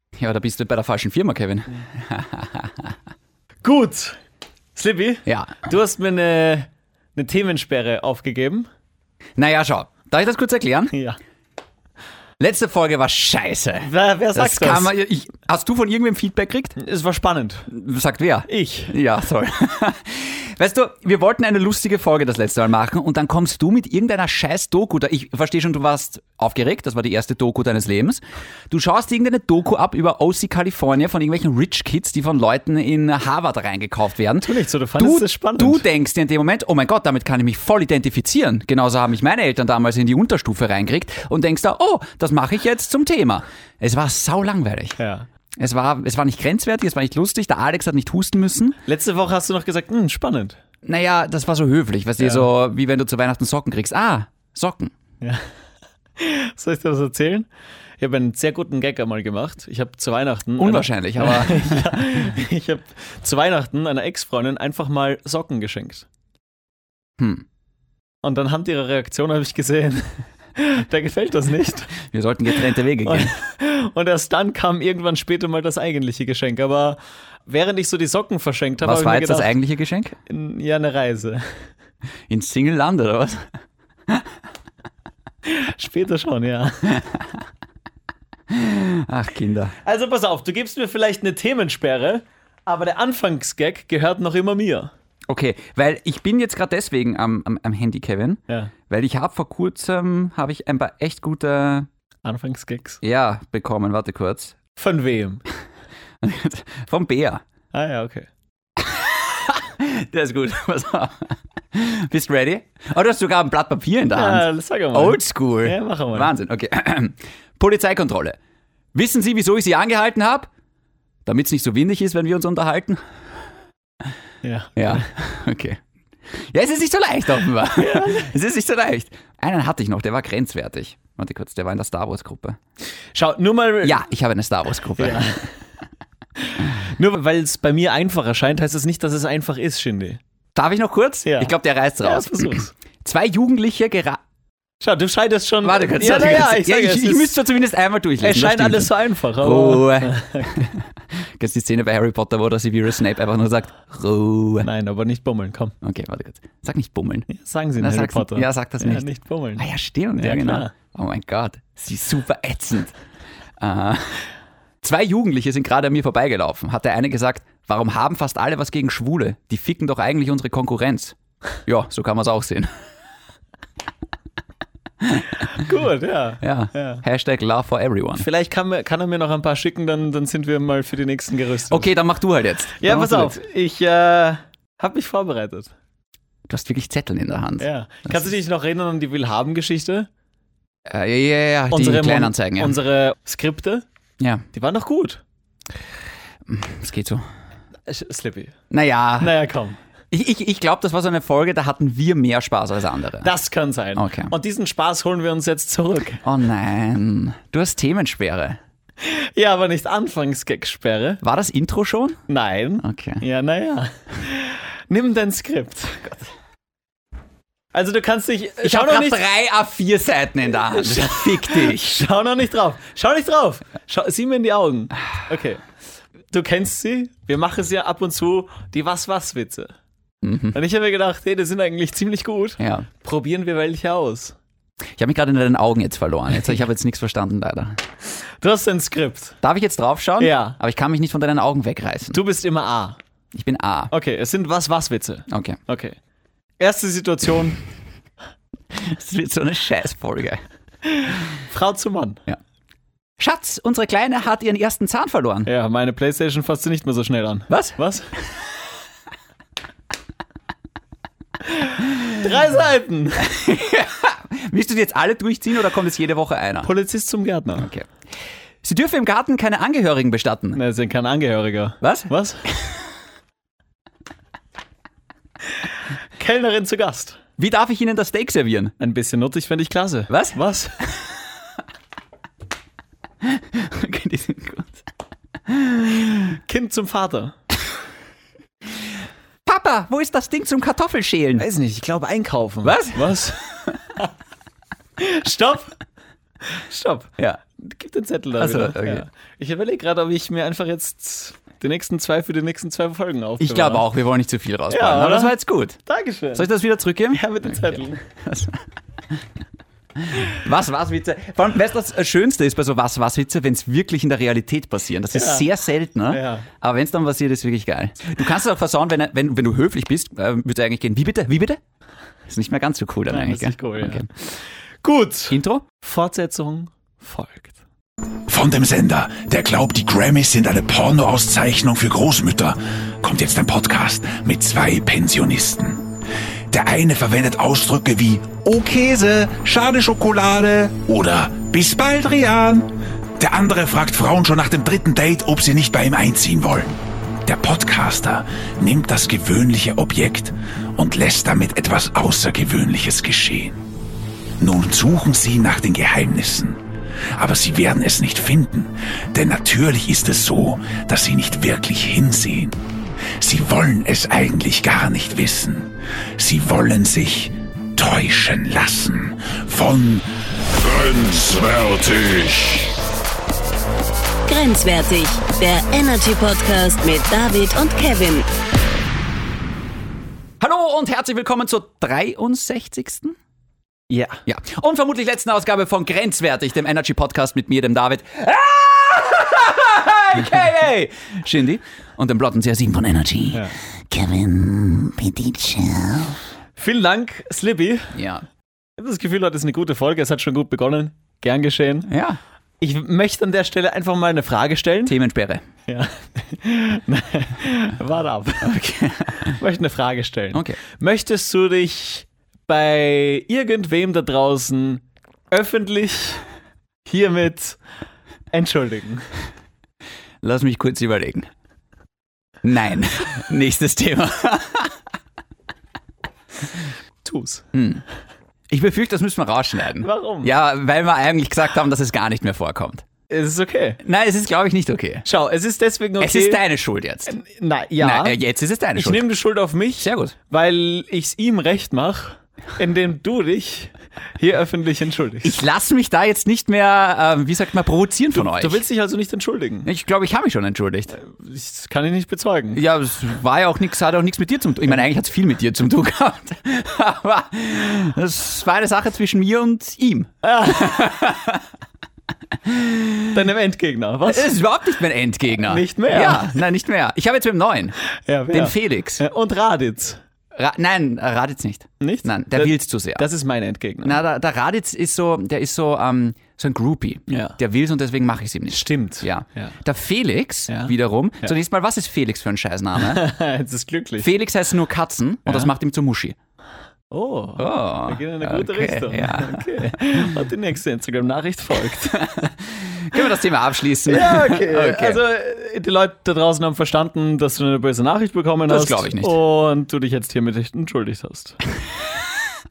da bist du bei der falschen Firma, Kevin. Gut. Slippy, Ja. du hast mir eine, eine Themensperre aufgegeben. Naja, schau. Darf ich das kurz erklären? Ja. Letzte Folge war scheiße. Wer, wer Das sagt das? kann man, ich, hast du von irgendwem Feedback gekriegt? es war spannend. Sagt wer? Ich. Ja, toll. Weißt du, wir wollten eine lustige Folge das letzte Mal machen und dann kommst du mit irgendeiner scheiß Doku. da- Ich verstehe schon, du warst aufgeregt, das war die erste Doku deines Lebens. Du schaust irgendeine Doku ab über OC California von irgendwelchen Rich Kids, die von Leuten in Harvard reingekauft werden. Natürlich, so, du fandest das spannend. Du denkst dir in dem Moment, oh mein Gott, damit kann ich mich voll identifizieren. Genauso haben mich meine Eltern damals in die Unterstufe reingekriegt und denkst da, oh, das mache ich jetzt zum Thema. Es war sau langweilig. Ja. Es war, es war nicht grenzwertig, es war nicht lustig, der Alex hat nicht husten müssen. Letzte Woche hast du noch gesagt, hm, spannend. Naja, das war so höflich, weißt du, so wie wenn du zu Weihnachten Socken kriegst. Ah, Socken. Soll ich dir was erzählen? Ich habe einen sehr guten Gag einmal gemacht. Ich habe zu Weihnachten. Unwahrscheinlich, aber Einer, ich habe zu Weihnachten einer Ex-Freundin einfach mal Socken geschenkt. hm, Und dann haben ihre Reaktion, habe ich gesehen. Der gefällt das nicht. wir sollten getrennte Wege gehen. Und erst dann kam irgendwann später mal das eigentliche Geschenk. Aber während ich so die Socken verschenkt habe, Was habe war ich mir jetzt das gedacht, eigentliche Geschenk? n- ja, eine Reise. In Single-Land oder was? Später schon, ja. Ach, Kinder. Also pass auf, du gibst mir vielleicht eine Themensperre, aber der Anfangsgag gehört noch immer mir. Okay, weil ich bin jetzt gerade deswegen am, am, am Handy, Kevin, Ja. weil ich habe vor kurzem, habe ich ein paar echt gute, Anfangsgags. ja, bekommen, warte kurz, Von wem? vom Bär. Ah ja, okay. Der ist gut, pass auf. Bist ready? Oh, du hast sogar ein Blatt Papier in der Hand. Ja, Ah, sag mal. Oldschool. Ja, mach einmal. Wahnsinn, okay. Polizeikontrolle. Wissen Sie, wieso ich Sie angehalten habe? Damit es nicht so windig ist, wenn wir uns unterhalten? Ja. Ja, okay. Ja, es ist nicht so leicht, offenbar. Es ist nicht so leicht. Einen hatte ich noch, der war grenzwertig. Warte kurz, der war in der Star Wars-Gruppe. Schau, nur mal, Ja, ich habe eine Star Wars-Gruppe. Ja. nur weil es bei mir einfach erscheint, heißt es das nicht, dass es einfach ist, Shindy. Darf ich noch kurz? Ja. Ich glaube, der reißt Ja, raus. versuch's. Zwei Jugendliche gera... Schau, du scheidest schon. Warte kurz. ja, warte na, ja, kurz. ich, sage, ich, es ich ist- müsste zumindest einmal durchlesen. Es scheint das stimmt. alles so einfach. Aber Ruhe. Kennst du die Szene bei Harry Potter, wo der Severus Snape einfach nur sagt, Ruhe. Nein, aber nicht bummeln, komm. Okay, warte kurz. Sag nicht bummeln. Sagen Sie Na, nicht Harry sag's nicht. Potter. Ja, sag das Ja, nicht. nicht bummeln. Ah ja, stimmt. Ja, Ja, genau. klar. Oh mein Gott, sie ist super ätzend. äh, zwei Jugendliche sind gerade an mir vorbeigelaufen. Hat der eine gesagt, warum haben fast alle was gegen Schwule? Die ficken doch eigentlich unsere Konkurrenz. Ja, so kann man es auch sehen. Gut, ja. Ja. Ja. Hashtag Love for Everyone. Vielleicht kann, mir- kann er mir noch ein paar schicken, dann, dann sind wir mal für die nächsten gerüstet. Okay, dann mach du halt jetzt. Ja, Dann mach pass du auf. jetzt. Ich äh, habe mich vorbereitet. Du hast wirklich Zettel in der Hand. Ja. Kannst du dich noch erinnern an die Willhaben-Geschichte? Äh, ja, ja, ja. Die Kleinanzeigen, ja. Unsere Skripte, ja, die waren doch gut. es geht so. Sch- Slippy. Naja, Naja, komm. ich, ich, ich glaube, das war so eine Folge, da hatten wir mehr Spaß als andere. Das kann sein. Okay. Und diesen Spaß holen wir uns jetzt zurück. Oh nein, du hast Themensperre. Ja, aber nicht Anfangsgag-Sperre. War das Intro schon? Nein. Okay. Ja, naja. Nimm dein Skript. Also du kannst dich. Oh Ich schau habe noch gerade nicht. drei A4-Seiten in der Hand. Fick dich. Schau noch nicht drauf. Schau nicht drauf. Schau, sieh mir in die Augen. Ah. Okay. Du kennst sie. Wir machen sie ja ab und zu die Was-Was-Witze. Und ich habe mir gedacht, hey, die sind eigentlich ziemlich gut. Mhm. Ja. Probieren wir welche aus. Ich habe mich gerade in deinen Augen jetzt verloren. Jetzt, ich habe jetzt nichts verstanden, leider. Du hast ein Skript. Darf ich jetzt draufschauen? Ja. Aber ich kann mich nicht von deinen Augen wegreißen. Du bist immer A. Ich bin A. Okay, es sind Was-Was-Witze. Okay. Okay. Erste Situation. Das wird so eine Scheißfolge. Frau zu Mann. Schatz, unsere Kleine hat ihren ersten Zahn verloren. Ja, meine Playstation fasst sie nicht mehr so schnell an. Was? Was? Drei Seiten. Willst du die jetzt alle durchziehen oder kommt jetzt jede Woche einer? Polizist zum Gärtner. Okay. Sie dürfen im Garten keine Angehörigen bestatten. Ne, sind kein Angehöriger. Was? Was? Kellnerin zu Gast. Wie darf ich Ihnen das Steak servieren? Ein bisschen nuttig fände ich klasse. Was? Was? Okay, die sind gut. Kind zum Vater. Papa, Papa, wo ist das Ding zum Kartoffelschälen? Weiß nicht, ich glaube einkaufen. Was? Was? Stopp! Stopp. Ja. Gib den Zettel da Ach so, wieder. okay. Ja. Ich überlege gerade, ob ich mir einfach jetzt die nächsten zwei für die nächsten zwei Folgen aufbaue. Ich glaube auch, wir wollen nicht zu viel rausbauen. Ja, aber oder? das war jetzt gut. Dankeschön. Soll ich das wieder zurückgeben? ja, mit den Zetteln. Was, was, Witze. Vor allem, weißt du, was das Schönste ist bei so was, was, Witze, wenn es wirklich in der Realität passieren. Das ist Ja. sehr seltener. Ja. Aber wenn es dann passiert, ist wirklich geil. Du kannst es auch versauen, wenn, er- wenn, wenn du höflich bist, äh, würde eigentlich gehen. Wie bitte? Wie bitte? Ist nicht mehr ganz so cool dann Nein, eigentlich. das ist gell? nicht cool, ja. Gut. Intro? Fortsetzung folgt. Von dem Sender, der glaubt, die Grammys sind eine Pornoauszeichnung für Großmütter, kommt jetzt ein Podcast mit zwei Pensionisten. Der eine verwendet Ausdrücke wie Oh Käse, schade Schokolade oder Bis bald, Rian. Der andere fragt Frauen schon nach dem dritten Date, ob sie nicht bei ihm einziehen wollen. Der Podcaster nimmt das gewöhnliche Objekt und lässt damit etwas Außergewöhnliches geschehen. Nun suchen sie nach den Geheimnissen. Aber sie werden es nicht finden, denn natürlich ist es so, dass sie nicht wirklich hinsehen. Sie wollen es eigentlich gar nicht wissen. Sie wollen sich täuschen lassen von Grenzwertig. Grenzwertig, der Energy Podcast mit David und Kevin. Hallo und herzlich willkommen zur 63. Ja. Ja. Und vermutlich letzten Ausgabe von Grenzwertig, dem Energy Podcast mit mir, dem David. Ah! AKA Shindy und dem Blotten CR7 von Energy. Kevin Pedice. Vielen Dank, Slippy. Ja. Ich habe das Gefühl, heute ist eine gute Folge. Es hat schon gut begonnen. Gern geschehen. Ja. Ich möchte an der Stelle einfach mal eine Frage stellen. Themensperre. Ja. Warte ab. Okay. Ich möchte eine Frage stellen. Okay. Möchtest du dich bei irgendwem da draußen öffentlich hiermit entschuldigen? Lass mich kurz überlegen. Nein. Nächstes Thema. Tu's. Ich befürchte, das müssen wir rausschneiden. Warum? Ja, weil wir eigentlich gesagt haben, dass es gar nicht mehr vorkommt. Es ist okay. Nein, es ist, glaube ich, nicht okay. Schau, es ist deswegen okay. Es ist deine Schuld jetzt. Na, ja. Nein, äh, jetzt ist es deine ich Schuld. nehme die Schuld auf mich, Sehr gut. weil ich's ihm recht mache, indem du dich hier öffentlich entschuldigst. Ich lasse mich da jetzt nicht mehr, ähm, wie sagt man, provozieren von euch. Du willst dich also nicht entschuldigen. ich glaube, ich habe mich schon entschuldigt. Das kann ich nicht bezeugen. Ja, es war ja auch nichts, hat auch nichts mit dir zum tun. Ich meine, eigentlich hat es viel mit dir zum tun gehabt. Aber das war eine Sache zwischen mir und ihm. Deinem Endgegner, was? Das ist überhaupt nicht mein Endgegner. Nicht mehr. Ja, nein, nicht mehr. Ich habe jetzt mit dem neuen, Ja, wer? den Felix. Ja, Und Raditz. Ra nein, Raditz nicht. Nicht? Nein, der Da- will's zu sehr. Das ist mein Endgegner. Na, der, der Raditz ist so, der ist so, ähm, so ein Groupie. Ja. Der will's und deswegen mache ich es ihm nicht. Stimmt. Ja. ja. Der Felix Ja. wiederum, zunächst mal, was ist Felix für ein Scheißname? Jetzt ist glücklich. Felix heißt nur Katzen und das macht ihm zu Muschi. oh. Oh. Wir gehen in eine gute okay, Richtung. ja. Okay. Und die nächste Instagram-Nachricht folgt. Können wir das Thema abschließen? Okay. Also, äh, die Leute da draußen haben verstanden, dass du eine böse Nachricht bekommen Das hast. glaub ich nicht. Und du dich jetzt hiermit entschuldigt hast.